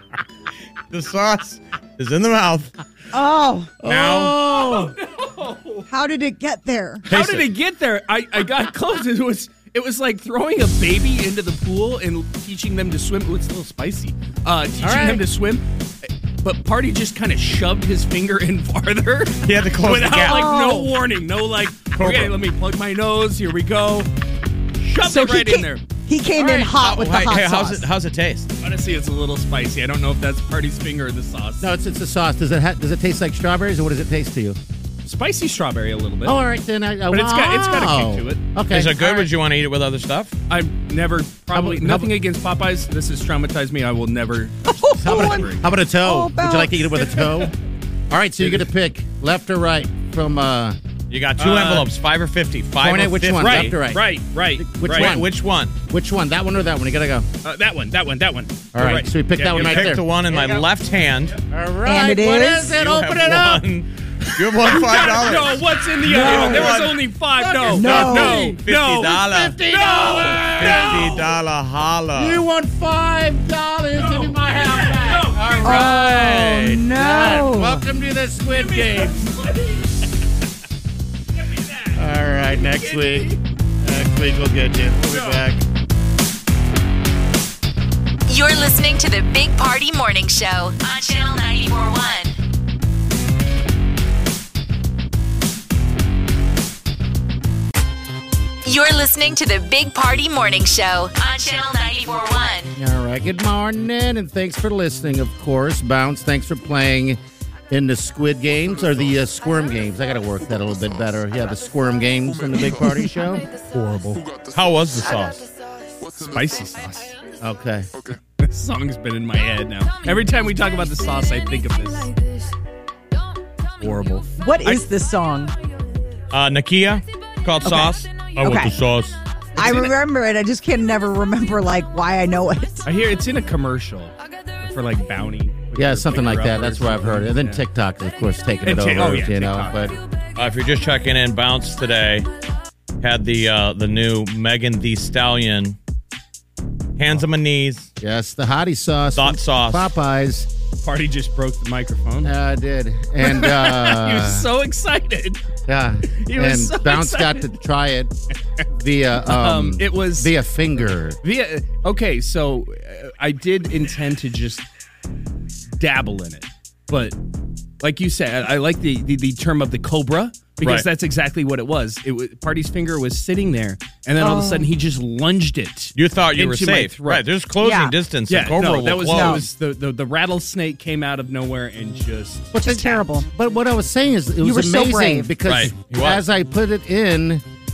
the sauce is in the mouth. Oh, Now Oh, how did it get there? How did it get there? I, I got close. It was it was like throwing a baby into the pool and teaching them to swim. Ooh, it's a little spicy. Uh, teaching right. them to swim. But Party just kind of shoved his finger in farther. He had to close the without gap. like no Oh. warning, no like. Okay, let me plug my nose. Here we go. Shoved So it right he in came, there. he came All in right. Oh, hot with the Hey, hot hey, sauce. How's it, how's it taste? Honestly, it's a little spicy. I don't know if that's Party's finger or the sauce. no, it's it's a sauce. Does it ha- does it taste like strawberries or what does it taste to you? spicy strawberry a little bit. Oh, all right then. I, I, But it's got- it's got a wow. kick to it. Okay, Is it good? all right. Would you want to eat it with other stuff? I've never probably about- how nothing against Popeyes. This has traumatized me. I will never. How about, a, how about a Oh, toe? Would you like to bounce. eat it with a toe? all right, so you get to pick left or right from uh, You got two Uh, envelopes, five or fifty. Five point or at which 50. one, right, left or right? right, right, Which right. one? Which one? which one? That one or that one? You gotta go. Uh, that one, that one, that one. All right, so we picked that one you right Pick there. the one in my left hand. All right, And it what is- is it? You Open have it up. one- You have one five picked- dollars. No, Oh, what's in the other one? There was one. only five. No, No. no, Fifty no. dollar. Fifty Fifty dollar holla. You want five dollars in my house? All right. Oh, no. Welcome to the Squid Game. All right, next week. Next week we'll get you. We'll be back. You're listening to the Big Party Morning Show on Channel 941. You're listening to the Big Party Morning Show on Channel 941. All right. Good morning, and thanks for listening. Of course, bounce. Thanks for playing in the Squid Games or the uh, Squirm Games. I got to work that a little bit better. Yeah, the Squirm Games and the Big Party Show. Horrible. How was the sauce? Spicy sauce. Okay. This song's been in my head now. Every time we talk about the sauce, I think of this. Horrible. What is this song? Uh, Nakia called sauce. I want Okay. the sauce. I remember it. I just can never remember like why I know it. I hear it's in a commercial for like Bounty. Yeah, something like that. That's where I've heard it. And then TikTok, of course, taking it And Tik- over. oh, yeah, you know, TikTok. but Uh, if you're just checking in, Bounce today had the uh, the new Megan the Stallion. Hands on my knees. yes, the hottie sauce, Thought from sauce. Popeyes. Party just broke the microphone. Yeah, I did. And uh, he was so excited. Yeah. He and was so Bounce got excited. to try it via um, Um, it was via finger. Via okay, so uh, I did intend to just dabble in it, but like you said, I, I like the, the the term of the cobra because Right. that's exactly what it was. It was party's finger was sitting there, and then all of a Oh. sudden he just lunged it. You thought you were into my safe. throat. Right, there's closing distance. The Yeah, cobra no, will that was, close. that was the, the the rattlesnake came out of nowhere and just Which is terrible. But what I was saying is, it You was were so amazing brave. because Right, you are. as I put it in